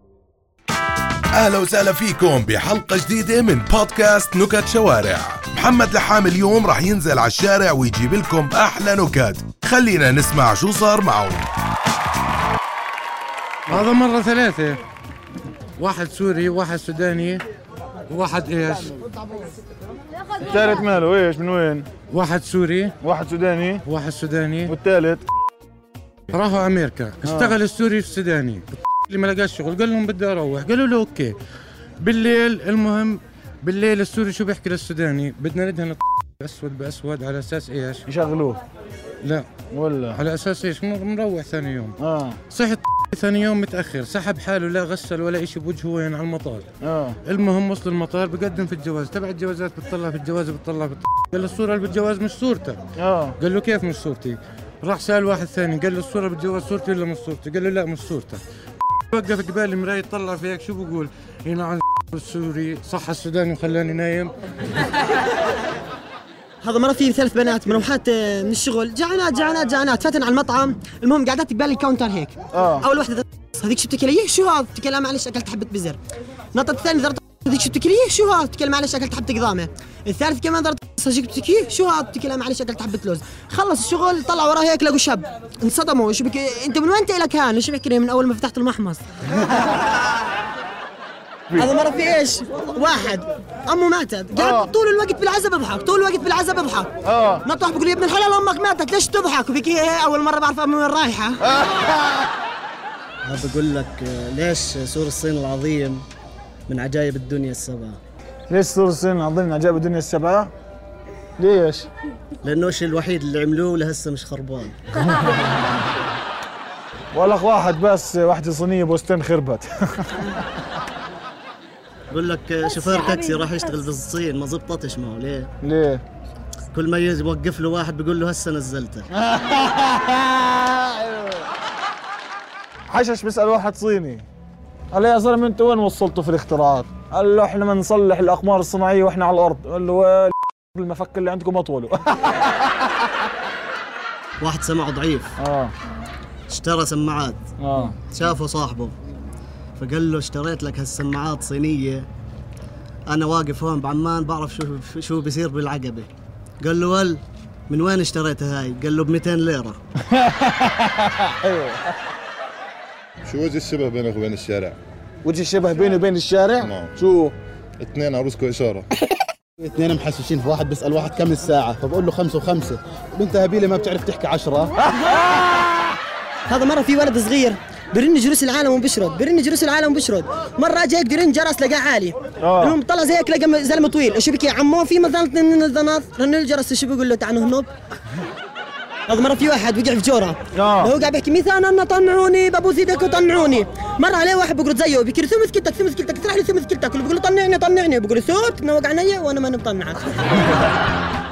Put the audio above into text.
أهلا وسهلا فيكم بحلقة جديدة من بودكاست نكت شوارع. محمد لحام اليوم راح ينزل على الشارع ويجيب لكم أحلى نكت. خلينا نسمع شو صار معه هذا مرة ثلاثة. واحد سوري واحد سوداني واحد إيش؟ الثالث ماله إيش من وين؟ واحد سوري واحد سوداني واحد سوداني. والثالث؟ راحوا أمريكا. اشتغل السوري السوداني. اللي ما لقاش شغل قال لهم بدي أروح. قالوا له أوكي. بالليل المهم بالليل السوري شو بيحكي للسوداني؟ بدنا ندهن أسود بأسود على أساس إيش؟ يشغلوه. لا. ولا. على أساس إيش؟ مروح ثاني يوم. آه. صحت ثاني يوم متأخر. سحب حاله لا غسل ولا إشي بوجهه وين؟ على المطار. آه. المهم وصل المطار بقدم في الجواز. تبع الجوازات بتطلع في الجواز بتطلع بتطلع. قال له الصورة اللي بالجواز مش صورتك آه. قال له كيف مش صورتي؟ راح سأل واحد ثاني قال له الصورة بالجواز صورتي ولا مش صورتي؟ قال له لا مش صورتك. وقف قبال المرايه طلع فيك شو بقول؟ هنا عن السوري صح السوداني وخلاني نايم. هذا مرة في ثلاث بنات مروحات آه، من الشغل. جعانات جعانات جعانات. فاتن على المطعم. المهم قاعدات قبال الكاونتر هيك. آه. أول وحده هذيك شو بتاكل إيه شو هذا؟ لا معلش أكلت حبة بزر. نطت الثاني ذرت هذيك شو بتاكل إيه شو هذا بتاكل معلش اكلت حبه قضامه الثالث كمان ذرت هذيك بتاكل إيه شو هذا بتاكل لا معلش اكلت حبه لوز خلص الشغل طلع وراه هيك لقوا شاب. انصدموا. شو بك انت من وين انت لك هان؟ شو بحكي من أول ما فتحت المحمص. هذا مرة في إيش؟ واحد. أمه ماتت. آه. قاعد طول الوقت بالعزب بضحك طول الوقت بالعزب بضحك آه. نطح بقول يا ابن الحلال أمك ماتت. ليش تضحك؟ وبك إيه أول مرة بعرف أمي وين رايحة. بقول لك آه، ليش سور الصين العظيم؟ من عجائب الدنيا السبعة ليش سور الصين عظيم من عجائب الدنيا السبعة؟ ليش؟ لأنه الشيء الوحيد اللي عملوه لهسه مش خربان ولا واحد بس واحدة صينية بوستين خربت بقول لك شوفير تاكسي راح يشتغل بالصين ما زبطتش معه ليه؟ ليه؟ كل ما يجي يوقف له واحد بيقول له هسه نزلته حشش بيسأل واحد صيني قال له يا زلمة أنت وين وصلتوا في الاختراعات؟ قال له إحنا بنصلح الأقمار الصناعية وإحنا على الأرض. قال له وين المفك اللي عندكم اطوله واحد سمعه ضعيف. آه. اشترى سماعات. آه. شافه صاحبه. فقال له اشتريت لك هالسماعات صينية. أنا واقف هون بعمان بعرف شو شو بيصير بالعقبة. قال له ول من وين اشتريتها هاي؟ قال له ب 200 ليرة. شو وجه الشبه بينك وبين الشارع؟ وجه الشبه بيني وبين الشارع؟ نعم. شو؟ اثنين عروسكم إشارة. اثنين محششين في واحد بيسأل واحد كم الساعة؟ فبقول له خمسة وخمسة. وانت هبيلة ما بتعرف تحكي عشرة. هذا مرة في ولد صغير برن جلوس العالم وبشرد برن جلوس العالم وبشرد مرة اجى هيك يرن جرس لقاه عالي. آه. المهم طلع زي هيك لقى زلمة طويل. شو بكي عمو؟ في مثلا اثنين الذناط رن الجرس شو بيقول له؟ تعال نهنب هذا مرة في واحد وقع في جورة. آه. هو قاعد بيحكي مثلا أنا طنعوني بابوس إيدك وطنعوني مرة عليه واحد بيقول زيه بيحكي له ثم مسكتك ثم مسكتك اسرح لي ثم مسكتك اللي بيقول له طنعني طنعني. بيقول له سوت نوق عيني وأنا ماني مطنعك